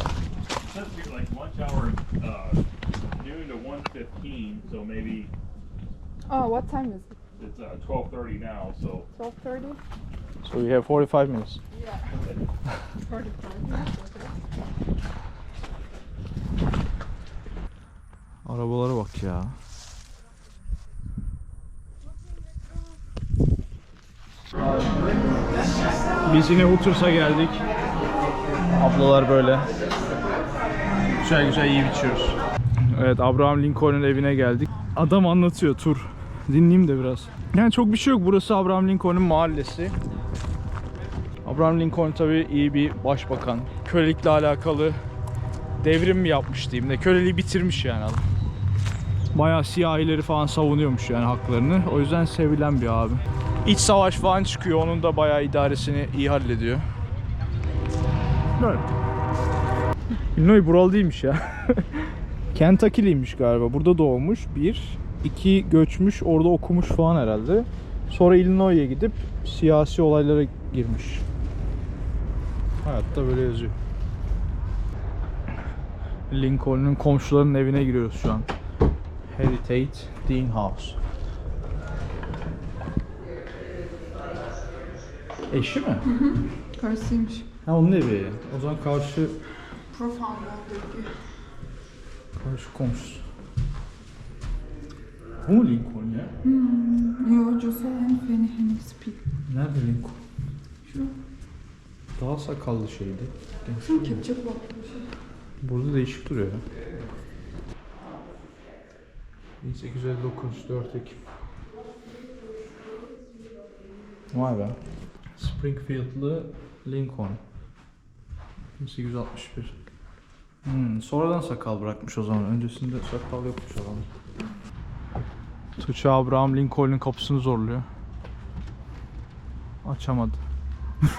Uh, Oh, what time is it? it's, uh, twelve thirty now, so 12:30? So we have 45 minutes. Yeah. 45. Arabalara bak ya. Biz yine Hooters'a geldik. Ablalar böyle. Güzel güzel yiyip içiyoruz. Evet Abraham Lincoln'un evine geldik. Adam anlatıyor tur. Dinleyeyim de biraz. Yani çok bir şey yok. Burası Abraham Lincoln'un mahallesi. Abraham Lincoln tabii iyi bir başbakan. Kölelikle alakalı devrim mi yapmış diyeyim de köleliği bitirmiş yani adam. Bayağı siyahileri falan savunuyormuş yani haklarını. O yüzden sevilen bir abi. İç savaş falan çıkıyor. Onun da bayağı idaresini iyi hallediyor. Böyle. Illinois buralı değilmiş ya. Kentucky'liymiş galiba. Burada doğmuş. Bir. iki göçmüş. Orada okumuş falan herhalde. Sonra Illinois'e gidip siyasi olaylara girmiş. Hayatta böyle yazıyor. Lincoln'un komşularının evine giriyoruz şu an. Heritage Dean House. Eşi mi? Karısıymış. Ha onun evi. O zaman karşı Wall'daki. karşı komşusu. Bu mu Lincoln ya? Yo, Josiah and Fanny Henry Speed. Nerede Lincoln? Şu. Daha sakallı şeydi. Şu kepçe kulaklı bir şey. Burada değişik duruyor ya. 1859 4 Ekim. Vay be. Springfield'lı Lincoln. 1861. Hmm, sonradan sakal bırakmış o zaman. Öncesinde sakal yokmuş adam. Tuğçe Abraham Lincoln'un kapısını zorluyor. Açamadı.